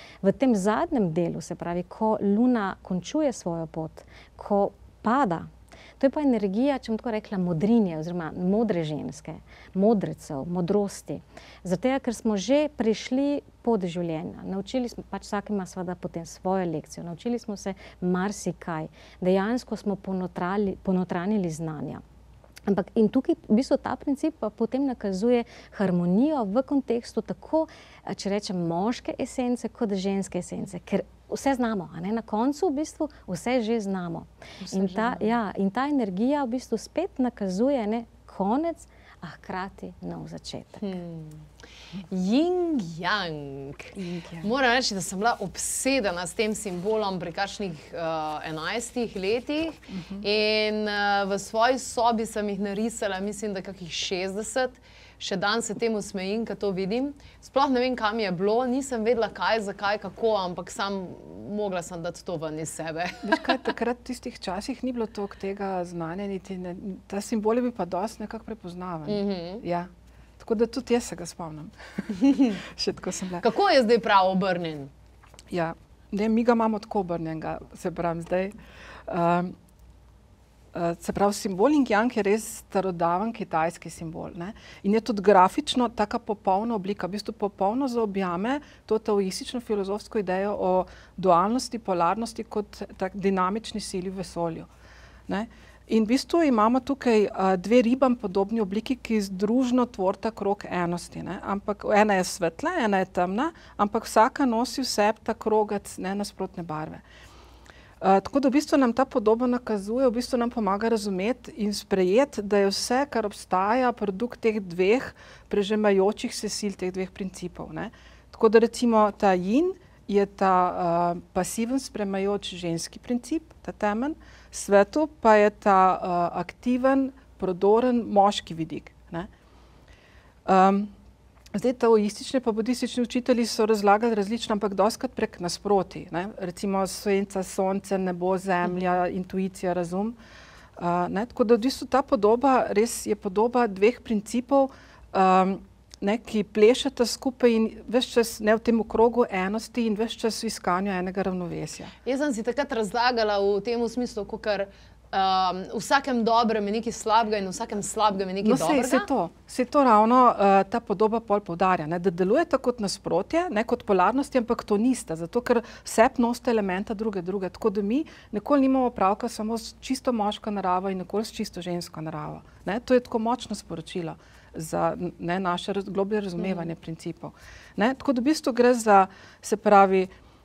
V tem zadnjem delu, se pravi, ko Luna končuje svojo pot, ko pada, To je pa energija, če bom tako rekla, modrinje, oziroma modre ženske, modrecev, modrosti. Zato, ker smo že prišli pod življenje, naučili smo, pač vsak ima seveda potem svojo lekcijo, naučili smo se marsikaj, dejansko smo ponotranili znanja. Ampak in tukaj v bistvu ta princip pa potem nakazuje harmonijo v kontekstu tako, če rečem, moške esence kot ženske esence. Ker vse znamo, na koncu v bistvu vse že znamo. Vse in, ta, ja, in ta energija v bistvu spet nakazuje ne, konec, a hkrati nov začetek. Hmm. Ying yang. Moram reči, da sem bila obsedena s tem simbolom pri kakšnih uh, enajstih letih uh mhm. -huh. in uh, v svoji sobi sem jih narisala, mislim, da kakih 60 še dan se temu smejim, ko to vidim. Sploh ne vem, kam je bilo, nisem vedela, kaj, zakaj, kako, ampak sam mogla sem dati to ven iz sebe. Kaj, takrat v tistih časih ni bilo toliko tega znanja, niti ne, ta simbol bi pa dosti nekako prepoznaven. Mm -hmm. ja. Tako da tudi jaz se ga spomnim. kako je zdaj prav obrnjen? Ja, ne, mi ga imamo tako obrnjenega, se pravi zdaj. Um, se pravi, simbol Yang je res starodaven kitajski simbol. Ne? In je tudi grafično tako popolna oblika, v bistvu popolno zaobjame to taoistično filozofsko idejo o dualnosti, polarnosti kot dinamični sili v vesolju. Ne? In v bistvu imamo tukaj uh, dve ribam podobni obliki, ki združno tvorita krok enosti. Ne? Ampak ena je svetla, ena je temna, ampak vsaka nosi vse ta krogac ne nasprotne barve. Eh, tako da v bistvu nam ta podoba nakazuje, v bistvu nam pomaga razumeti in sprejeti, da je vse, kar obstaja, produkt teh dveh prežemajočih se sil, teh dveh principov. Ne? Tako da recimo ta yin je ta uh, pasiven spremajoč ženski princip, ta temen, svetu pa je ta uh, aktiven, prodoren moški vidik. Um, Zdaj, taoistični pa budistični učitelji so razlagali različno, ampak doskrat prek nasproti. Ne? Recimo senca, sonce, nebo, zemlja, intuicija, razum. Uh, Tako da v bistvu ta podoba res je podoba dveh principov, um, ne, ki plešata skupaj in več čas ne v tem okrogu enosti in več čas v iskanju enega ravnovesja. Jaz sem si takrat razlagala v tem smislu, kot um, vsakem dobrem je nekaj slabega in vsakem slabem je nekaj No, dobrega. sej to, sej to ravno uh, ta podoba pol povdarja, ne, da delujete kot nasprotje, ne kot polarnosti, ampak to niste, zato ker vse noste elementa druge druge. Tako da mi nikoli nimamo pravka samo s čisto moško naravo in nikoli s čisto žensko naravo. Ne. To je tako močno sporočilo za ne, naše raz, globlje razumevanje mm. principov. Ne. Tako da v bistvu gre za, se pravi,